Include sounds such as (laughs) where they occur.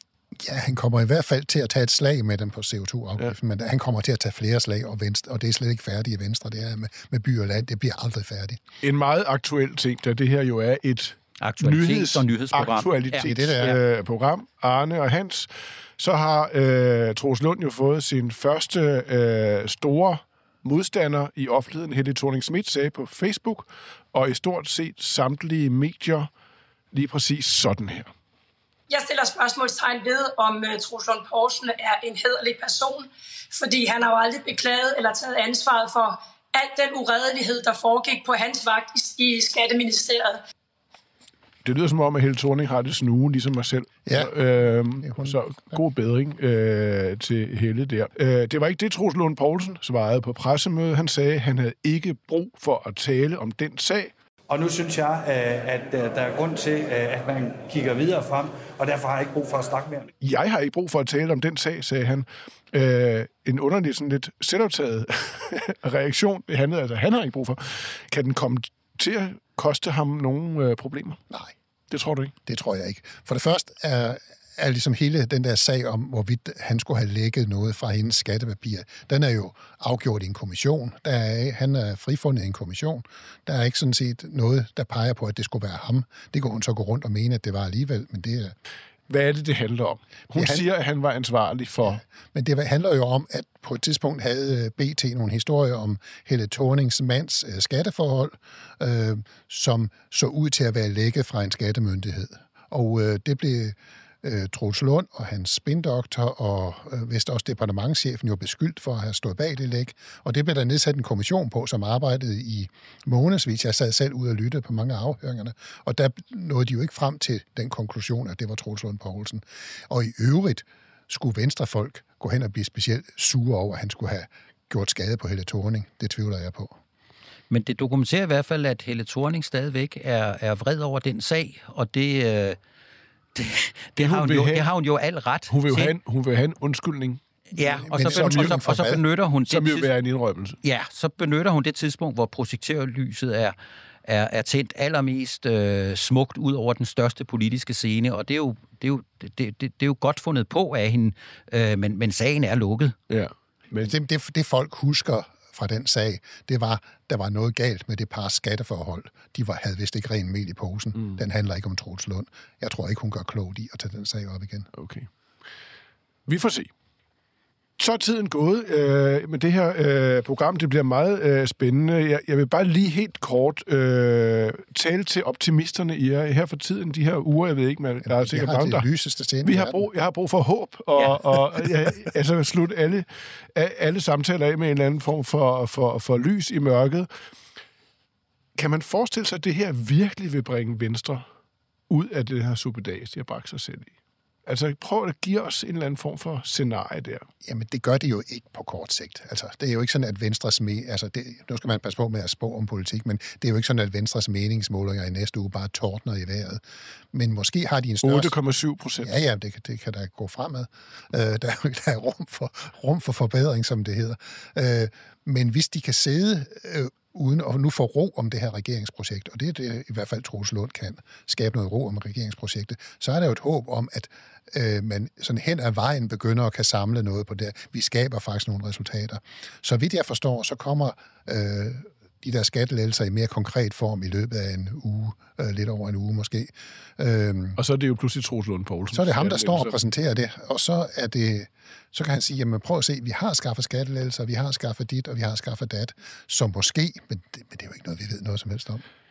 Ja, han kommer i hvert fald til at tage et slag med dem på CO2-afgiften, ja. men han kommer til at tage flere slag, og, venstre, og det er slet ikke færdigt i Venstre. Det er med, med by og land, det bliver aldrig færdigt. En meget aktuel ting, da det her jo er et nyheds, og nyhedsprogram. Aktualitetsprogram. Ja. Øh, Arne og Hans, så har øh, Troels Lund jo fået sin første øh, store modstander i offentligheden, Helle thorning Schmidt, sagde på Facebook, og i stort set samtlige medier lige præcis sådan her. Jeg stiller spørgsmålstegn ved, om uh, Troels Lund Poulsen er en hederlig person, fordi han har jo aldrig beklaget eller taget ansvaret for al den uredelighed, der foregik på hans vagt i, i Skatteministeriet. Det lyder som om, at Helle Thorning har det snue, ligesom mig selv. Ja. Så, øh, så god bedring øh, til Helle der. Øh, det var ikke det, Troels Lund Poulsen svarede på pressemødet. Han sagde, at han havde ikke brug for at tale om den sag. Og nu synes jeg, øh, at øh, der er grund til, øh, at man kigger videre frem, og derfor har jeg ikke brug for at snakke mere. Jeg har ikke brug for at tale om den sag, sagde han. Øh, en underlig, sådan lidt selvoptaget (laughs) reaktion. Det handlede altså, han har ikke brug for. Kan den komme til at koste ham nogle øh, problemer? Nej. Det tror du ikke? Det tror jeg ikke. For det første er, er ligesom hele den der sag om, hvorvidt han skulle have lækket noget fra hendes skattepapir, den er jo afgjort i en kommission. Der er, han er frifundet i en kommission. Der er ikke sådan set noget, der peger på, at det skulle være ham. Det kunne hun så gå rundt og mene, at det var alligevel, men det er... Hvad er det, det handler om? Hun han- siger, at han var ansvarlig for... Ja. Men det handler jo om, at på et tidspunkt havde øh, BT nogle historier om Helle Thornings mands øh, skatteforhold, øh, som så ud til at være lækket fra en skattemyndighed. Og øh, det blev øh, Troels Lund og hans spindoktor og øh, vist også departementchefen jo beskyldt for at have stået bag det læk. Og det blev der nedsat en kommission på, som arbejdede i månedsvis. Jeg sad selv ude og lyttede på mange af afhøringerne, og der nåede de jo ikke frem til den konklusion, at det var Troels Lund Poulsen. Og i øvrigt skulle venstrefolk gå hen og blive specielt sure over, at han skulle have gjort skade på Helle Thorning. Det tvivler jeg på. Men det dokumenterer i hvert fald, at Helle Thorning stadigvæk er, er vred over den sag, og det, øh, det, det, har, hun jo, have- det har hun jo al ret Hun vil jo til. have en, hun vil have en undskyldning, Ja, og så, som ben, og, så, og så benytter hun som det jo tids- en indrømmelse. Ja, så benytter hun det tidspunkt, hvor projektørlyset er, er, er tændt allermest øh, smukt ud over den største politiske scene, og det er jo, det er jo, det, det, det er jo godt fundet på af hende, øh, men, men sagen er lukket. Ja. Men det, det, det folk husker fra den sag, det var, der var noget galt med det par skatteforhold. De var, havde vist ikke ren mel i posen. Mm. Den handler ikke om Troels Lund. Jeg tror ikke, hun gør klogt i at tage den sag op igen. Okay. Vi får se. Så er tiden gået øh, med det her øh, program. Det bliver meget øh, spændende. Jeg, jeg vil bare lige helt kort øh, tale til optimisterne i jer her for tiden, de her uger. Jeg ved ikke, men der er sikkert mange, der... det lyseste scene Vi har brug, jeg har brug for håb, og, ja. og ja, altså slutte alle, alle samtaler af med en eller anden form for, for, for lys i mørket. Kan man forestille sig, at det her virkelig vil bringe Venstre ud af det her superdags, de har bragt sig selv i? Altså prøv at give os en eller anden form for scenarie der. Jamen, det gør det jo ikke på kort sigt. Altså, det er jo ikke sådan, at Venstres... Me- altså, det, nu skal man passe på med at spå om politik, men det er jo ikke sådan, at Venstres meningsmålinger i næste uge bare tordner i vejret. Men måske har de en større... 8,7 procent. Ja, ja, det, kan- det kan da gå fremad. Øh, der, er, der er rum for, rum for forbedring, som det hedder. Øh, men hvis de kan sidde øh, uden at nu få ro om det her regeringsprojekt, og det er det i hvert fald Troels Lund kan, skabe noget ro om regeringsprojektet, så er der jo et håb om, at øh, man sådan hen ad vejen begynder at kan samle noget på det. Vi skaber faktisk nogle resultater. Så vidt jeg forstår, så kommer øh, de der skattelettelser i mere konkret form i løbet af en uge, øh, lidt over en uge måske. Øh, Og så er det jo pludselig Troels Lund Poulsen. så er det ham, der står og præsenterer det, og så er det, så kan han sige, jamen prøv at se, vi har skaffet skattelettelser, vi har skaffet dit, og vi har skaffet dat, som måske, men det, men det er jo ikke noget, vi ved noget som helst om.